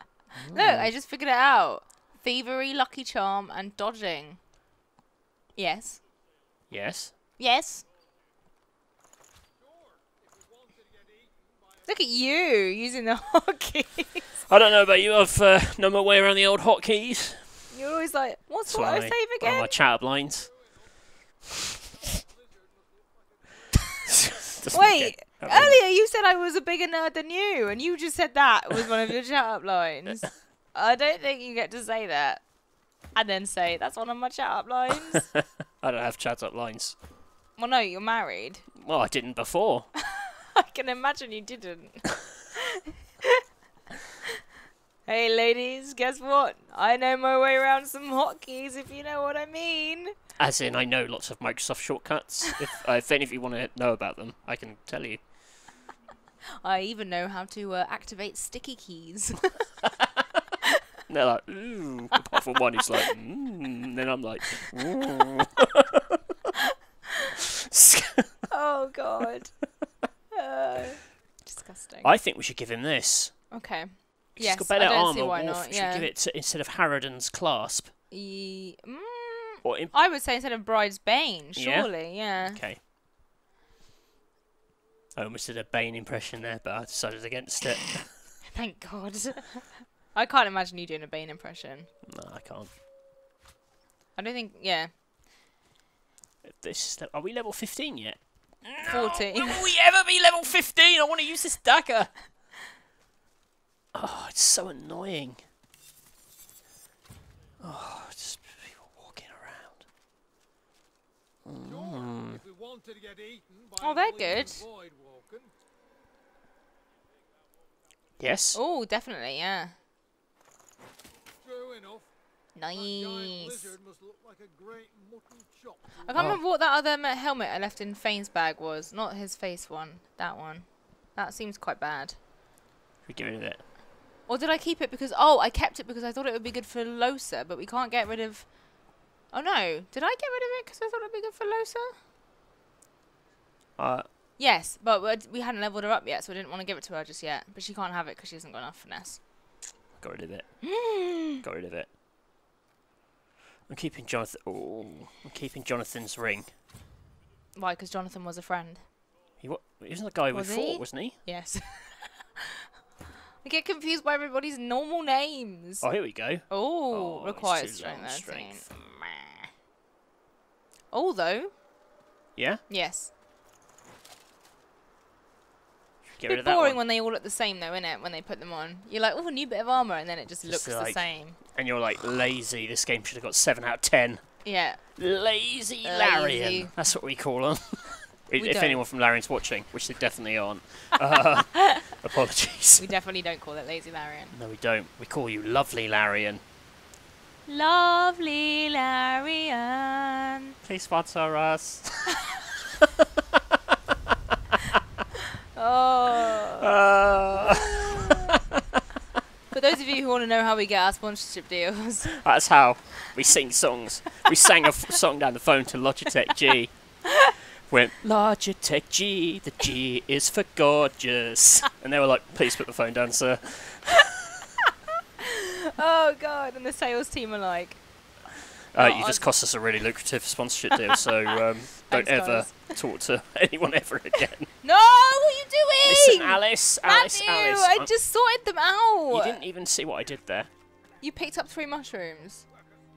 Look, I just figured it out. Thievery, lucky charm, and dodging. Yes. Yes. Yes. Look at you using the hotkey. I don't know about you. I've uh, known my way around the old hotkeys. You're always like, what's That's why auto I- save again? my chat up lines. Wait, get- I mean, earlier you said I was a bigger nerd than you, and you just said that was one of your chat up lines. I don't think you get to say that. And then say, that's one of my chat up lines. I don't have chat up lines. well, no, you're married. Well, I didn't before. I can imagine you didn't. hey, ladies, guess what? I know my way around some hotkeys, if you know what I mean. As in, I know lots of Microsoft shortcuts. if, uh, if any of you want to know about them, I can tell you. I even know how to uh, activate sticky keys. And they're like, ooh. Apart from one who's like, mm. Then I'm like, ooh. oh, God. Uh, disgusting. I think we should give him this. Okay. He's Yes, got better I don't armor. see why Wolf. not. Should Yeah. give it to, instead of Harridan's clasp. E- mm, Or imp- I would say instead of Bride's Bane, surely, yeah. okay. I almost did a Bane impression there, but I decided against it. Thank God. I can't imagine you doing a Bane impression. no, I can't. I don't think, yeah. This are we level 15 yet? 14. Will we ever be level 15? I want to use this dagger. Oh, it's so annoying. Oh, just people walking around. Hmm. If we wanted to get eaten by Oh, they're good. Yes. Oh, definitely, yeah. true enough. That Nice. lizard must look like a great chop. I can't remember what that other helmet I left in Fane's bag was. Not his face one. That one. That seems quite bad. We get rid of it. Or did I keep it because oh I kept it because I thought it would be good for Lohse, but we can't get rid of. Oh no, did I get rid of it because I thought it'd be good for Lohse? Uh, Yes, but we'd- we hadn't leveled her up yet, so I didn't want to give it to her just yet. But she can't have it because she hasn't got enough finesse. got rid of it. got rid of it. I'm keeping Jonathan. Oh, I'm keeping Jonathan's ring. Why? Because Jonathan was a friend. He wa wasn't the guy we Was fought, wasn't he? Yes. I get confused by everybody's normal names. Oh, here we go. Oh, Oh, requires strength. strength. Although, Yeah. yes. Get Bit rid of that boring when they all look the same, though, innit? When they put them on, you're like, oh, a new bit of armor, and then it just, Just looks the same. And you're like lazy. This game should have got seven out of ten. Yeah. Lazy Lazy. Larian. That's what we call them. If don't. anyone from Larian's watching, which they definitely aren't, uh, apologies. We definitely don't call it Lazy Larian. No, we don't. We call you Lovely Larian. Lovely Larian. Please sponsor us. Oh. Uh, For those of you who want to know how we get our sponsorship deals, that's how we sing songs. We sang a f- song down the phone to Logitech G. Went Logitech G, the G is for gorgeous, and they were like, "Please put the phone down, sir." oh god, and the sales team are like, Uh, you just cost us a really lucrative sponsorship deal, so um, don't Thanks, ever talk to anyone ever again. "No, what are you doing?" Listen, Alice, Alice, Matthew, Alice. I I'm- just sorted them out. You didn't even see what I did there. You picked up three mushrooms.